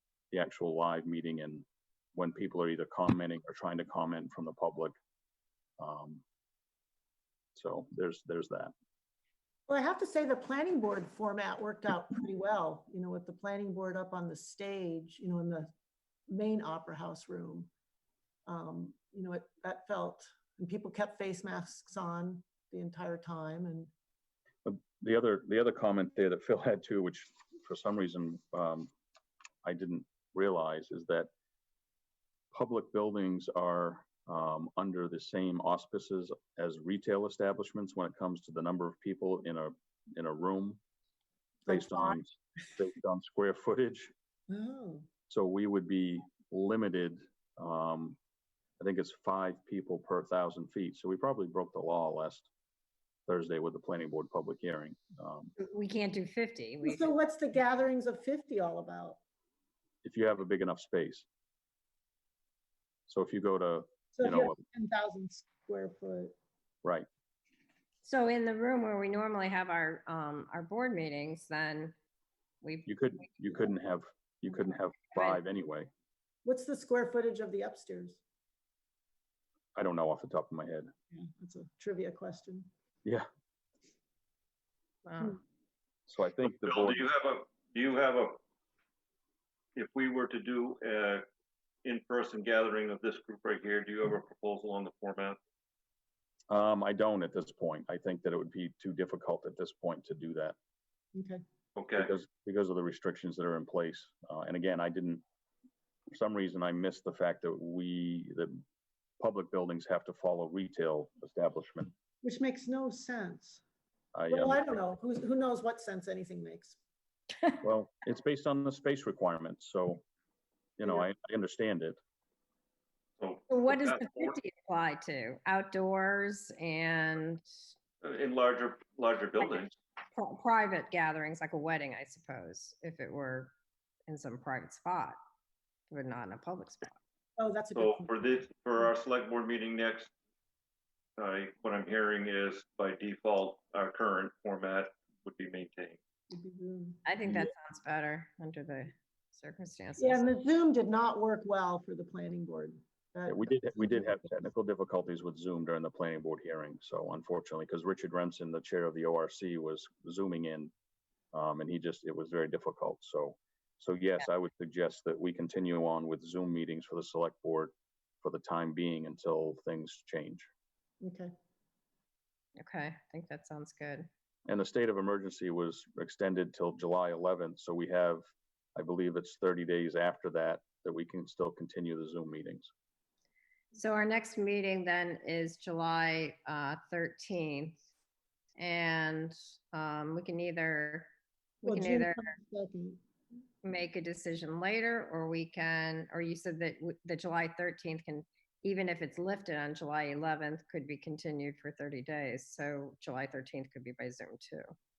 the actual live meeting and when people are either commenting or trying to comment from the public. Um, so there's, there's that. Well, I have to say the planning board format worked out pretty well, you know, with the planning board up on the stage, you know, in the main opera house room. Um, you know, it, that felt, and people kept face masks on the entire time and, the other, the other comment there that Phil had too, which for some reason, um, I didn't realize is that public buildings are, um, under the same auspices as retail establishments when it comes to the number of people in a, in a room based on, based on square footage. oh, So we would be limited, um, I think it's five people per thousand feet. So we probably broke the law last Thursday with the planning board public hearing. Um, We can't do 50. We- so what's the gatherings of fifty all about? if you have a big enough space. So if you go to, You So if you know have ten thousand square foot, right, So in the room where we normally have our, um, our board meetings, then we, you could, you couldn't have, you couldn't have five anyway. what's the square footage of the upstairs? I don't know off the top of my head. Yeah, That's a trivia question. Hmm. Yeah, wow. so I think the Bill, board, do you have a, do you have a, if we were to do a in-person gathering of this group right here, do you have a proposal on the format? um, I don't at this point. I think that it would be too difficult at this point to do that Okay. Okay, because, because of the restrictions that are in place. Uh, and again, I didn't, for some reason, I missed the fact that we, the public buildings have to follow retail establishment. Which makes no sense. I, Well, I um, don't know. Who's, who knows what sense anything makes? Well, it's based on the space requirement, so, you know, I, I understand it. so So What does That's the four. 50 apply to? Outdoors and uh, in larger, larger buildings, pri- private gatherings, like a wedding, I suppose, if it were in some private spot, but not in a public spot. Oh, that's a good. so point. for this, for our select board meeting next, I, what I'm hearing is by default, our current format would be maintained. Would be Zoom. I think Yeah. that sounds better under the circumstances. Yeah, and the Zoom did not work well for the planning board. Yeah, That- We did, we did have technical difficulties with Zoom during the planning board hearing, so unfortunately, because Richard Remsen, the chair of the ORC, was zooming in. Um, and he just, it was very difficult, so, so yes, I would suggest that we continue on with Zoom meetings for the select board for the time being until things change. Okay, Okay, I think that sounds good. And the state of emergency was extended till July 11th, so we have, I believe it's 30 days after that, that we can still continue the Zoom meetings. So our next meeting then is July uh, 13th. And um, we can either, Well, we can June either second. make a decision later, or we can, or you said that w- the July 13th can, even if it's lifted on July 11th, could be continued for 30 days. So July 13th could be by Zoom too.